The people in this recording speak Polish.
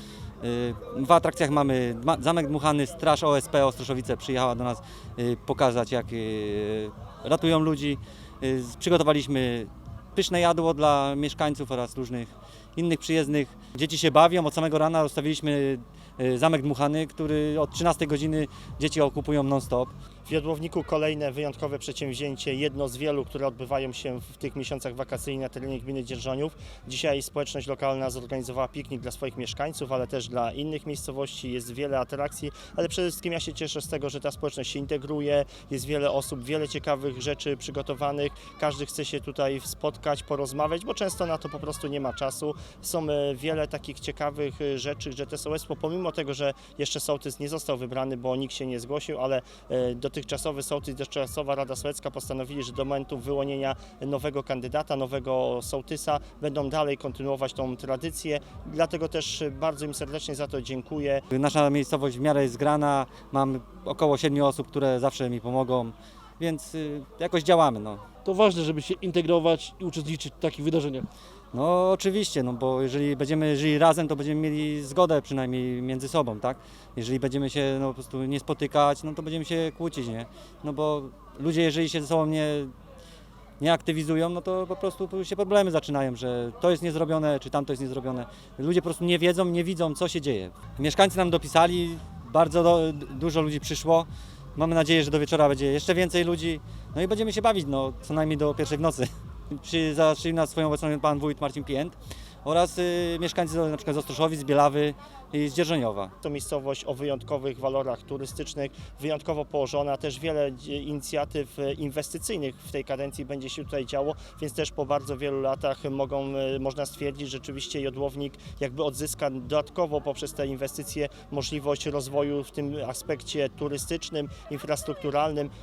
Y, W atrakcjach mamy Zamek Dmuchany, Straż OSP Ostroszowice przyjechała do nas y, pokazać jak y, ratują ludzi. Przygotowaliśmy pyszne jadło dla mieszkańców oraz różnych innych przyjezdnych. Dzieci się bawią, od samego rana rozstawiliśmy Zamek Dmuchany, który od 13 godziny dzieci okupują non-stop. W Jodłowniku kolejne wyjątkowe przedsięwzięcie, jedno z wielu, które odbywają się w tych miesiącach wakacyjnych na terenie gminy Dzierżoniów. Dzisiaj społeczność lokalna zorganizowała piknik dla swoich mieszkańców, ale też dla innych miejscowości. Jest wiele atrakcji, ale przede wszystkim ja się cieszę z tego, że ta społeczność się integruje, jest wiele osób, wiele ciekawych rzeczy przygotowanych. Każdy chce się tutaj spotkać, porozmawiać, bo często na to po prostu nie ma czasu. Są e, wiele takich ciekawych e, rzeczy, że sołectwo, pomimo tego, że jeszcze sołtys nie został wybrany, bo nikt się nie zgłosił, ale e, dotychczasowy sołtys, dotychczasowa Rada Sołecka postanowili, że do momentu wyłonienia nowego kandydata, nowego sołtysa będą dalej kontynuować tą tradycję. Dlatego też bardzo im serdecznie za to dziękuję. Nasza miejscowość w miarę jest zgrana, mam około 7 osób, które zawsze mi pomogą, więc y, jakoś działamy. No. To ważne, żeby się integrować i uczestniczyć w takich wydarzeniach. No oczywiście, no bo jeżeli będziemy żyli razem, to będziemy mieli zgodę przynajmniej między sobą, tak? Jeżeli będziemy się no, po prostu nie spotykać, no to będziemy się kłócić, nie? No bo ludzie, jeżeli się ze sobą nie, nie aktywizują, no to po prostu tu się problemy zaczynają, że to jest niezrobione, czy tamto jest niezrobione. Ludzie po prostu nie wiedzą, nie widzą, co się dzieje. Mieszkańcy nam dopisali, bardzo do, dużo ludzi przyszło. Mamy nadzieję, że do wieczora będzie jeszcze więcej ludzi, no i będziemy się bawić, no co najmniej do pierwszej w nocy. Przy, zaczęli nas swoją obecność pan wójt Marcin Pięt oraz y, mieszkańcy przykład z Ostroszowic, Bielawy i z Dzierżoniowa. To miejscowość o wyjątkowych walorach turystycznych, wyjątkowo położona, też wiele inicjatyw e, inwestycyjnych w tej kadencji będzie się tutaj działo, więc też po bardzo wielu latach mogą, e, można stwierdzić, że rzeczywiście Jodłownik jakby odzyska dodatkowo poprzez te inwestycje możliwość rozwoju w tym aspekcie turystycznym, infrastrukturalnym.